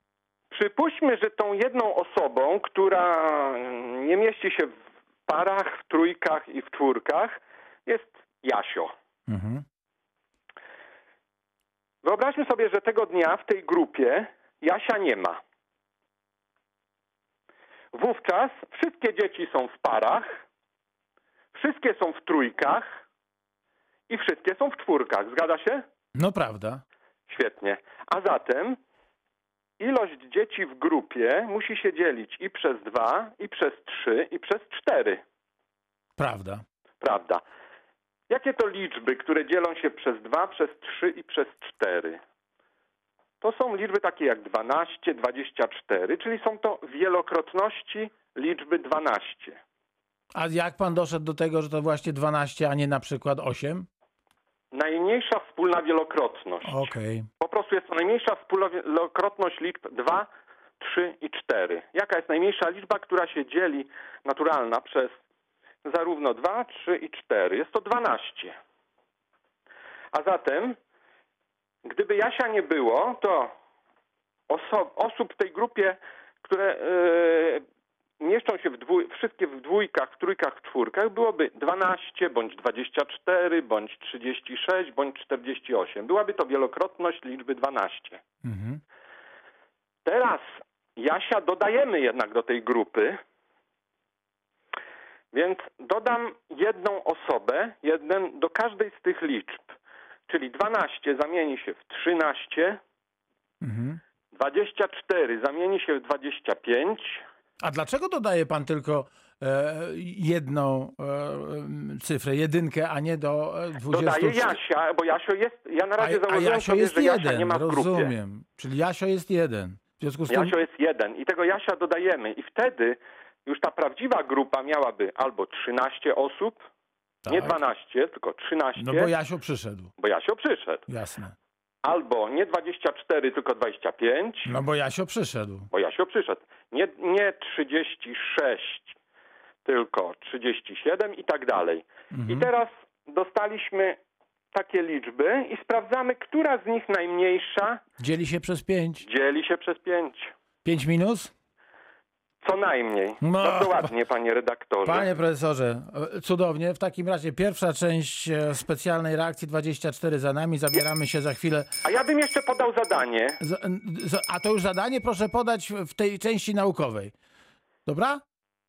Przypuśćmy, że tą jedną osobą, która nie mieści się w parach, w trójkach i w czwórkach, jest Jasio. Mhm. Wyobraźmy sobie, że tego dnia w tej grupie Jasia nie ma. Wówczas wszystkie dzieci są w parach, wszystkie są w trójkach i wszystkie są w czwórkach. Zgadza się? No prawda. Świetnie. A zatem ilość dzieci w grupie musi się dzielić i przez dwa, i przez trzy, i przez cztery. Prawda. Prawda. Jakie to liczby, które dzielą się przez 2, przez 3 i przez 4? To są liczby takie jak 12, 24, czyli są to wielokrotności liczby 12. A jak pan doszedł do tego, że to właśnie 12, a nie na przykład 8? Najmniejsza wspólna wielokrotność. Okej. Po prostu jest to najmniejsza wspólna wielokrotność liczb 2, 3 i 4. Jaka jest najmniejsza liczba, która się dzieli naturalna przez zarówno 2, 3 i 4? Jest to 12. A zatem, gdyby Jasia nie było, to oso- osób w tej grupie, które yy, mieszczą się w dwój- wszystkie w dwójkach, w trójkach, w czwórkach, byłoby 12, bądź 24, bądź 36, bądź 48. Byłaby to wielokrotność liczby 12. Mhm. Teraz Jasia dodajemy jednak do tej grupy, więc dodam jedną osobę, jeden do każdej z tych liczb, czyli 12 zamieni się w 13, Mhm. 24 zamieni się w 25, A dlaczego dodaje pan tylko e, jedną e, m, cyfrę, jedynkę, a nie do e, 20? Dodaję No tak, Jasia, bo Jasio jest, ja na A, razie a założyłem Jasio sobie, jest że Jasia jeden, nie ma w grupie. rozumiem. Czyli Jasio jest jeden. W związku z tym Jasio jest jeden i tego Jasia dodajemy i wtedy już ta prawdziwa grupa miałaby albo 13 osób, nie Tak. 12, tylko 13, No bo Jasio przyszedł, bo Jasio przyszedł. jasne. Albo nie 24, tylko 25, No bo Jasio przyszedł. bo Jasio przyszedł. Nie, nie 36, tylko 37 i tak dalej. Mhm. I teraz dostaliśmy takie liczby i sprawdzamy, która z nich najmniejsza Dzieli się przez pięć. Dzieli się przez pięć. Pięć minus? Co najmniej. No. Bardzo ładnie, panie redaktorze. Panie profesorze, e, cudownie. W takim razie pierwsza część e, specjalnej reakcji 24 za nami. Zabieramy się za chwilę. A ja bym jeszcze podał zadanie. Za- n- za- A to już zadanie proszę podać w tej części naukowej. Dobra?